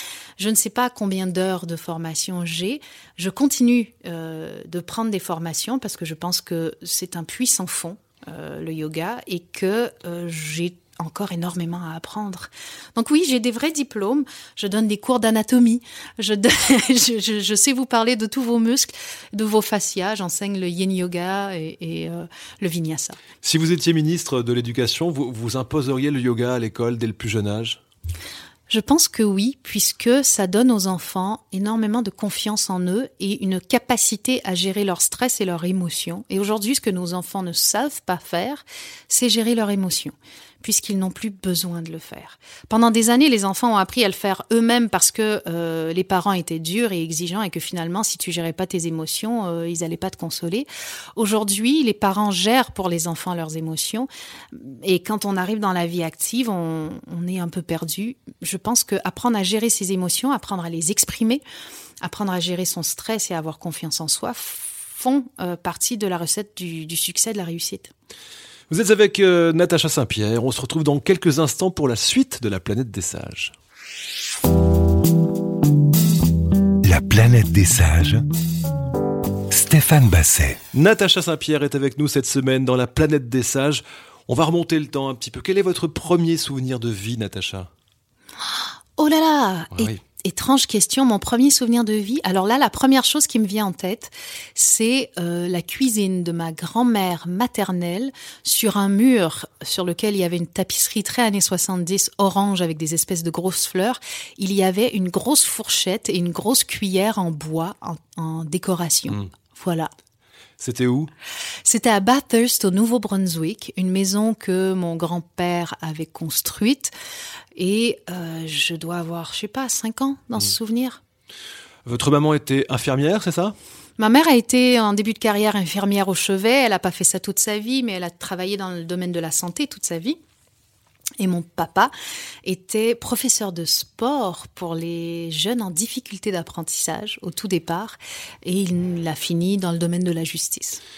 Je ne sais pas combien d'heures de formation j'ai. Je continue euh, de prendre des formations parce que je pense que c'est un puissant fond, euh, le yoga, et que euh, j'ai encore énormément à apprendre. Donc oui, j'ai des vrais diplômes. Je donne des cours d'anatomie. Je, je, sais vous parler de tous vos muscles, de vos fascias. J'enseigne le yin yoga et, euh, le vinyasa. Si vous étiez ministre de l'Éducation, vous, vous imposeriez le yoga à l'école dès le plus jeune âge? Je pense que oui, puisque ça donne aux enfants énormément de confiance en eux et une capacité à gérer leur stress et leurs émotions. Et aujourd'hui, ce que nos enfants ne savent pas faire, c'est gérer leurs émotions puisqu'ils n'ont plus besoin de le faire. Pendant des années, les enfants ont appris à le faire eux-mêmes parce que euh, les parents étaient durs et exigeants et que finalement, si tu gérais pas tes émotions, euh, ils allaient pas te consoler. Aujourd'hui, les parents gèrent pour les enfants leurs émotions et quand on arrive dans la vie active, on, est un peu perdu. Je pense que apprendre à gérer ses émotions, apprendre à les exprimer, apprendre à gérer son stress et avoir confiance en soi font euh, partie de la recette du succès, de la réussite. Vous êtes avec euh, Natacha Saint-Pierre. On se retrouve dans quelques instants pour la suite de la planète des sages. La planète des sages. Stéphane Basset. Natacha Saint-Pierre est avec nous cette semaine dans la planète des sages. On va remonter le temps un petit peu. Quel est votre premier souvenir de vie, Natacha? Oh là là étrange question, mon premier souvenir de vie. Alors là, la première chose qui me vient en tête, c'est euh, la cuisine de ma grand-mère maternelle sur un mur sur lequel il y avait une tapisserie très années 70 orange avec des espèces de grosses fleurs. Il y avait une grosse fourchette et une grosse cuillère en bois en, décoration. Hmm. Voilà. C'était où? C'était à Bathurst, au Nouveau-Brunswick, une maison que mon grand-père avait construite. Et euh, je dois avoir, je sais pas, 5 ans dans ce mmh. souvenir. Votre maman était infirmière, c'est ça? Ma mère a été en début de carrière infirmière au chevet. Elle n'a pas fait ça toute sa vie, mais elle a travaillé dans le domaine de la santé toute sa vie. Et mon papa était professeur de sport pour les jeunes en difficulté d'apprentissage au tout départ, et il a fini dans le domaine de la justice.